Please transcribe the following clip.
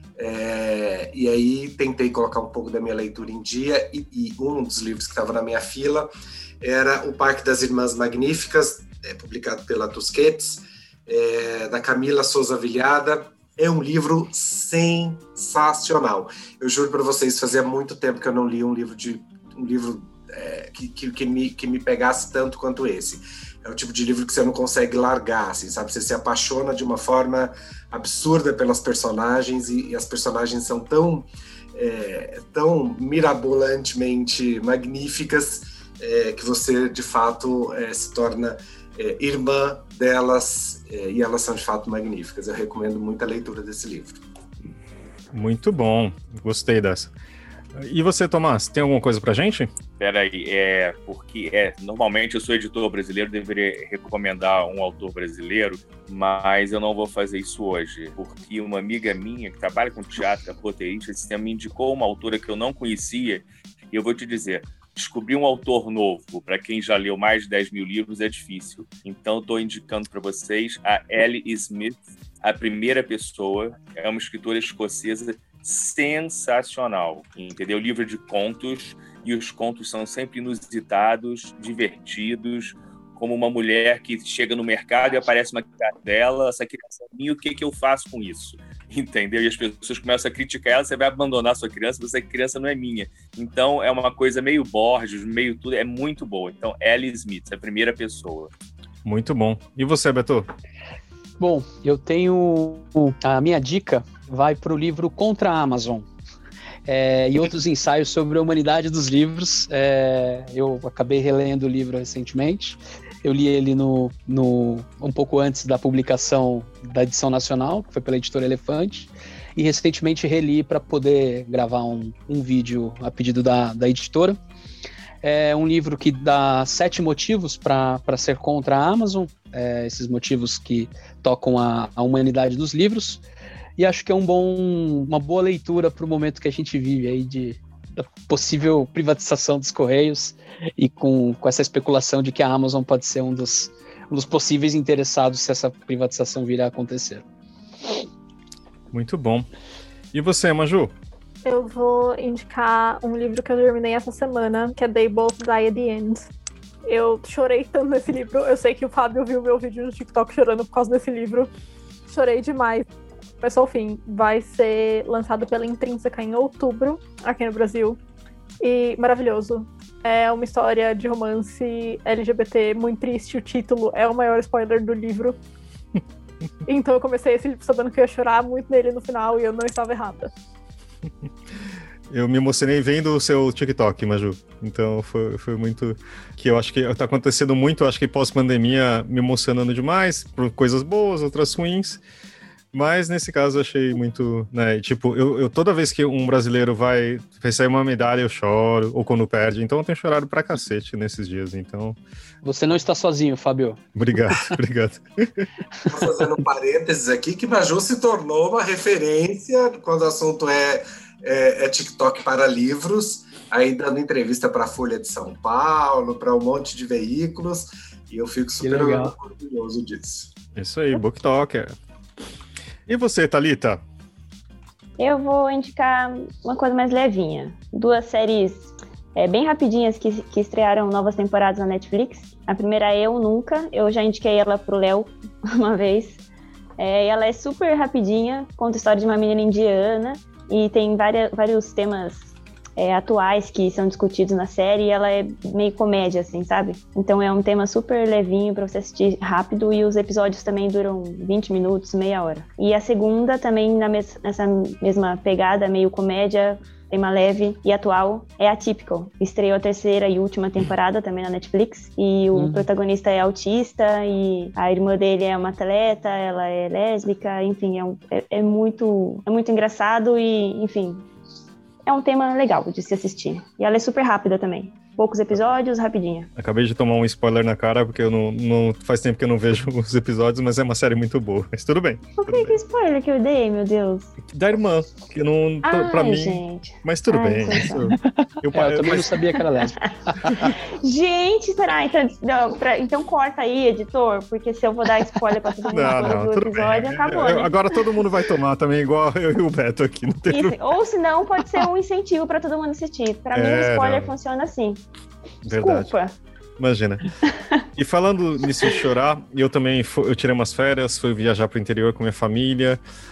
É, e aí tentei colocar um pouco da minha leitura em dia e, e um dos livros que estava na minha fila era O Parque das Irmãs Magníficas, é, publicado pela Tusquets, é, da Camila Souza Vilhada. É um livro sensacional. Eu juro para vocês, fazia muito tempo que eu não li um livro de um livro é, que, que, que, me, que me pegasse tanto quanto esse é o tipo de livro que você não consegue largar, assim, sabe? Você se apaixona de uma forma absurda pelas personagens e, e as personagens são tão, é, tão mirabolantemente magníficas é, que você, de fato, é, se torna é, irmã delas é, e elas são, de fato, magníficas. Eu recomendo muito a leitura desse livro. Muito bom, gostei dessa. E você, Tomás, tem alguma coisa pra gente? Peraí, é porque é, normalmente eu sou editor brasileiro, deveria recomendar um autor brasileiro, mas eu não vou fazer isso hoje, porque uma amiga minha que trabalha com teatro, é roteirista, me indicou uma autora que eu não conhecia, e eu vou te dizer, descobrir um autor novo, para quem já leu mais de 10 mil livros, é difícil. Então, estou indicando para vocês a Ellie Smith, a primeira pessoa, é uma escritora escocesa sensacional, entendeu? Livro de contos e os contos são sempre inusitados, divertidos, como uma mulher que chega no mercado e aparece uma criança dela, essa criança minha, o que, que eu faço com isso? entendeu? E as pessoas começam a criticar ela, você vai abandonar sua criança, você criança não é minha. Então é uma coisa meio Borges, meio tudo, é muito boa. Então, Ellie Smith, a primeira pessoa. Muito bom. E você, Beto? Bom, eu tenho. A minha dica vai para o livro Contra a Amazon. É, e outros ensaios sobre a humanidade dos livros. É, eu acabei relendo o livro recentemente. Eu li ele no, no, um pouco antes da publicação da edição nacional, que foi pela editora Elefante, e recentemente reli para poder gravar um, um vídeo a pedido da, da editora. É um livro que dá sete motivos para ser contra a Amazon, é, esses motivos que tocam a, a humanidade dos livros. E acho que é um bom, uma boa leitura para o momento que a gente vive aí de da possível privatização dos Correios e com, com essa especulação de que a Amazon pode ser um dos, um dos possíveis interessados se essa privatização vir a acontecer. Muito bom. E você, Maju? Eu vou indicar um livro que eu terminei essa semana, que é They Both Die at the End. Eu chorei tanto nesse livro. Eu sei que o Fábio viu meu vídeo no TikTok chorando por causa desse livro. Chorei demais. Mas só o fim, vai ser lançado pela Intrínseca em outubro, aqui no Brasil. E maravilhoso. É uma história de romance LGBT muito triste. O título é o maior spoiler do livro. então eu comecei esse livro sabendo que eu ia chorar muito nele no final e eu não estava errada. Eu me emocionei vendo o seu TikTok, Maju. Então foi, foi muito. Que eu acho que está acontecendo muito, acho que pós-pandemia, me emocionando demais, por coisas boas, outras ruins. Mas nesse caso eu achei muito, né? Tipo, eu, eu, toda vez que um brasileiro vai receber uma medalha, eu choro, ou quando perde. Então eu tenho chorado pra cacete nesses dias. Então. Você não está sozinho, Fábio. Obrigado, obrigado. Estou fazendo um parênteses aqui que Maju se tornou uma referência quando o assunto é, é, é TikTok para livros, aí dando entrevista para a Folha de São Paulo, para um monte de veículos, e eu fico super orgulhoso disso. Isso aí, BookToker. E você, Talita? Eu vou indicar uma coisa mais levinha. Duas séries é, bem rapidinhas que, que estrearam novas temporadas na Netflix. A primeira é Eu Nunca. Eu já indiquei ela pro Léo uma vez. É, ela é super rapidinha, conta a história de uma menina indiana e tem várias, vários temas é, atuais que são discutidos na série e ela é meio comédia, assim, sabe? Então é um tema super levinho para você assistir rápido e os episódios também duram 20 minutos, meia hora. E a segunda também na mes nessa mesma pegada, meio comédia, tema leve e atual é Atypical. Estreou a terceira e última temporada também na Netflix. E o uhum. protagonista é autista e a irmã dele é uma atleta, ela é lésbica, enfim, é, um, é, é muito é muito engraçado e, enfim, é um tema legal de se assistir. E ela é super rápida também poucos episódios, rapidinho. Acabei de tomar um spoiler na cara, porque eu não, não faz tempo que eu não vejo os episódios, mas é uma série muito boa. Mas tudo bem. Por que, que spoiler que eu dei, meu Deus? Da irmã, que não. Ai, pra mim. Gente. Mas tudo Ai, bem. Isso, eu, é, eu, também mas... não sabia que era lésbica. gente, será? Então, não, pra, então corta aí, editor, porque se eu vou dar spoiler pra todo mundo não, não, do episódio, bem. acabou. Né? Agora todo mundo vai tomar também, igual eu e o Beto aqui. Não tem Isso, ou senão pode ser um incentivo pra todo mundo assistir. Pra é, mim, o spoiler não. funciona assim. Verdade. Desculpa. Imagina. E falando nisso de chorar, eu também eu tirei umas férias, fui viajar para o interior com minha família